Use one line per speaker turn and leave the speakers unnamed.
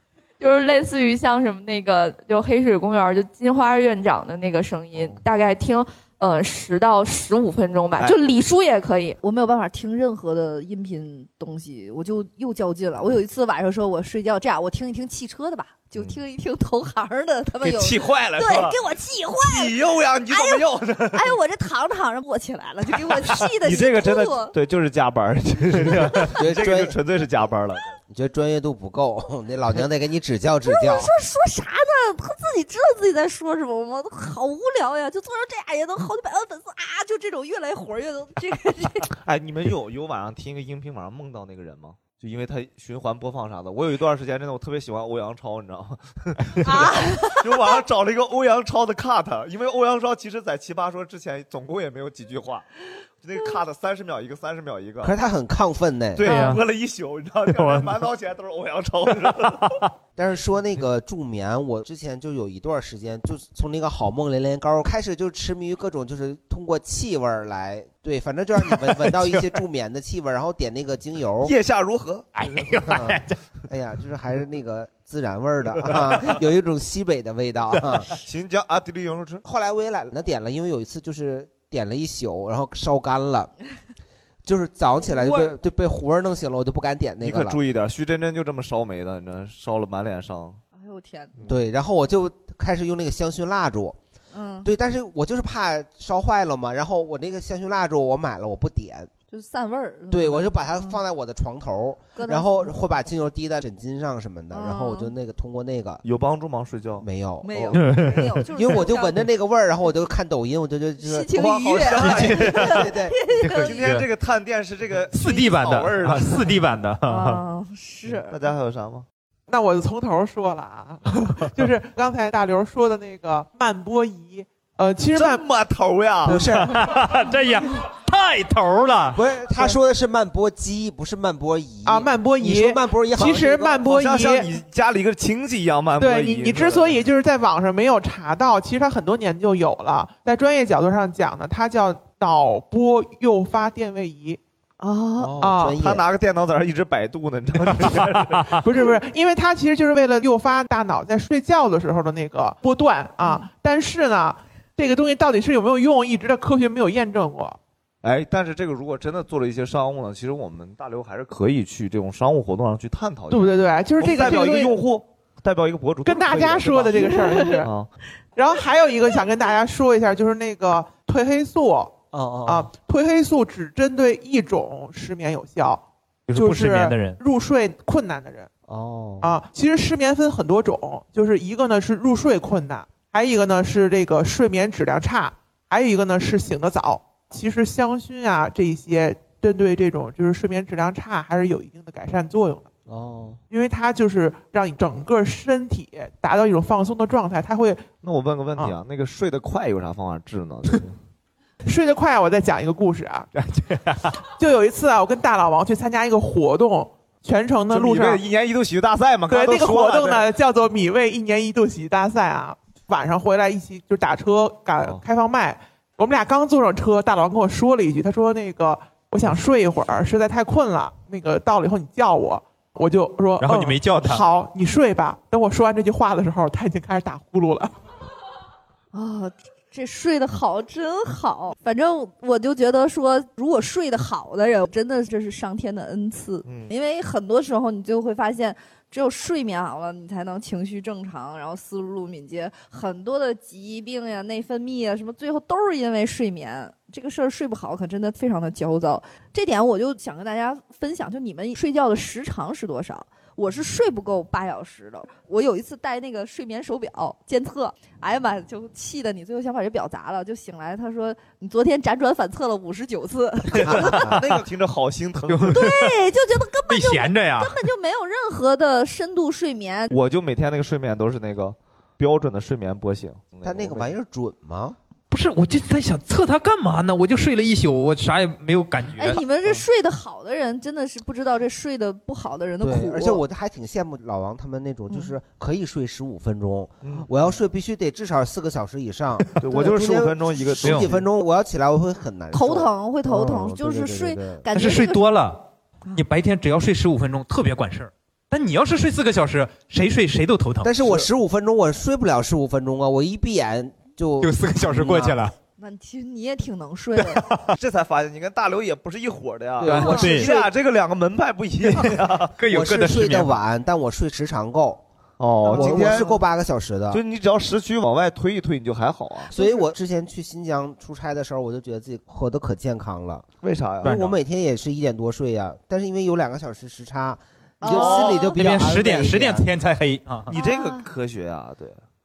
就是类似于像什么那个就黑水公园就金花院长的那个声音，大概听呃十到十五分钟吧，
哎
就李叔也可以。
我没有办法听任何的音频东西，我就又较劲了。我有一次晚上说，我睡觉这样，我听一听汽车的吧，就听一听同行的，他
嗯
们
给
有
气坏了
对
是吧，
给我气坏了。
你又呀，你怎么又？
哎呦，我这躺着躺着我起来了，就给我气 的。啊
你这个真的对，就是加班儿，就是这样，
对
这个就纯粹是加班了。
你觉得专业度不够， 那老娘得给你指教指教
我。说说啥呢？他自己知道自己在说什么吗？好无聊呀！就做成这样也能好几百万粉丝啊！就这种越来活儿越能这个
哎，你们有有晚上听一个音频，晚上梦到那个人吗？就因为他循环播放啥的，我有一段时间真的我特别喜欢欧阳超，你知道吗？ 就网上找了一个欧阳超的 cut，因为欧阳超其实在奇葩说之前总共也没有几句话，就那个 cut 三十秒一个，三十秒一个。
可是他很亢奋呢，
对播了一宿，你知道，
啊 对我
满脑起来都是欧阳超，你知道吗
但是说那个助眠，我之前就有一段时间，就从那个好梦连连膏开始，就痴迷于各种就是通过气味儿来，对，反正就让你闻闻到一些助眠的气味儿，然后点那个精 油。
腋下如何？
哎 呀，哎呀，就是还是那个孜然味 儿的、啊，有一种西北的味道。啊、
新疆阿迪力羊肉串。
后来我也懒得点了，因为有一次就是点了一宿，然后烧干 了。就是早上起来就
糊味
被对被糊味儿弄醒了，我就不敢点那
你
个了。
可注意点，徐真真就这么烧没的，你知道，烧了满脸伤。
哎呦我天哪！
对，然后我就开始用那个香薰蜡烛，
嗯，
对，但是我就是怕烧坏了嘛。然后我那个香薰蜡烛我买了，我不点，
就是散味儿。
对我就把它放在我的床头，
嗯搁那
然后会把精油滴在枕巾上什么的，然后我就那个通过那个
有帮助吗？睡觉哦
没有，
没有
没有
就是
因为我就
睡觉
闻着那个味儿，然后我就看抖音，我就就就是
心情
哇
愉
好
悦
香 啊
对
对对，
今天这个探店是这个
四 D 版
草味儿
的，啊四 D 版的。
啊，是。
大家还有啥吗？
那我就从头说了啊， 就是刚才大刘说的那个慢波仪，呃，其实慢
么头呀，
不是，
这也哎太头了。
不是，他说的是慢波机，不是慢波仪
啊慢波仪
你说慢波仪好像
其
是一
实
个，
慢波仪
好像像你家里一个亲戚一样慢波仪。
对你，你之所以就是在网上没有查到，其实它很多年就有了。在专业角度上讲呢，它叫脑波诱发电位仪。
哦
啊，
他 拿个电脑在那儿一直百度呢，你知道吗？
不是不是，因为它其实就是为了诱发大脑在睡觉的时候的那个波段啊。但是呢，这个东西到底是有没有用，一直的科学没有验证过。
哎，但是这个如果真的做了一些商务呢，其实我们大刘还是可以去这种商务活动上去探讨一下，
对不对对就是这个
我们代表一
这个
个
东
用
西
户，代表一个博主，
跟大家说的这个事儿就是
啊，
然后还有一个想跟大家说一下，就是那个褪黑素
哦
啊，褪黑素只针对一种失眠有效，
就是
就
不失眠的人
入睡困难的人。
哦
啊，其实失眠分很多种，就是一个呢是入睡困难，还有一个呢是这个睡眠质量差，还有一个呢是醒得早。其实香薰啊这一些针对这种就是睡眠质量差还是有一定的改善作用的，
哦，
因为它就是让你整个身体达到一种放松的状态，它会
那我问个问题啊，那个睡得快有啥方法治呢？就是
睡得快，我再讲一个故事 啊。就有一次啊，我跟大老王去参加一个活动，全程的路
就
上
是一个一年一度喜剧大赛嘛，
对，
刚
那
才都
个
说
活
了
动呢，叫做米味一年一度喜剧大赛啊。晚上回来一起就打车赶开放麦，我们俩刚坐上车，大老王跟我说了一句，他说那个我想睡一会儿，实在太困了，那个到了以后你叫我。我就说，
然后你
嗯
没叫他
好，你睡吧。等我说完这句话的时候，他已经开始打呼噜了。
啊，这睡得好真好。反正我就觉得说，如果睡得好的人，真的这是上天的恩赐。因为很多时候你就会发现，只有睡眠好了，你才能情绪正常，然后思路敏捷。很多的疾病呀、内分泌啊什么，最后都是因为睡眠。这个事儿睡不好，可真的非常的焦躁。这点我就想跟大家分享，就你们睡觉的时长是多少？我是睡不够八小时的。我有一次戴那个睡眠手表监测，哎呀妈，就气的你最后想把这表砸了，就醒来他说你昨天辗转反侧了五十九次，
那个听着好心疼，对，
对，就觉得根
被闲着呀
根本就没有任何的深度睡眠。
嗯
我就每天那个睡眠都是那个标准的睡眠波形，
他那个玩意儿准吗？
不是，我就在想测它干嘛呢？我就睡了一宿，我啥也没有感觉。
哎，你们
嗯
这睡得好的人，真的是不知道这睡得不好的人的
对
苦，。啊
而且我还挺羡慕老王他们那种，就
嗯
是可以睡十五分钟
嗯，。
我要睡必须得至少四个小时以上
对我就是
中间
15分钟一个
十几
对
分钟，我要起来我会很难受，
头疼会头
嗯
疼，
对
就是
对对
睡
对对
感
但
觉
是
这
睡
个
多了，你白天只要睡十五分钟，特别管事儿。但你要是睡四个小时，谁睡谁都头疼。
但是我十五分钟我睡不了十五分钟啊，我一闭眼就
就四个小时过去了。
那其实你也挺能睡的，
这才发现你跟大刘也不是一伙的 呀。
对啊我是
你俩啊这个两个门派不一样啊 呀，
我是睡得晚，但我睡时长够。
哦
啊我
今天
我是够八个小时的。
就你只要时区往外推一推，你就还好啊。
所以我之前去新疆出差的时候，我就觉得自己活得可健康了。
为啥呀
因为我每天也是一点多睡呀、但是因为有两个小时时差，你就心里就比较
那边
安慰
哦十点
一
十
点
点天才黑啊。
你这个科学啊，对，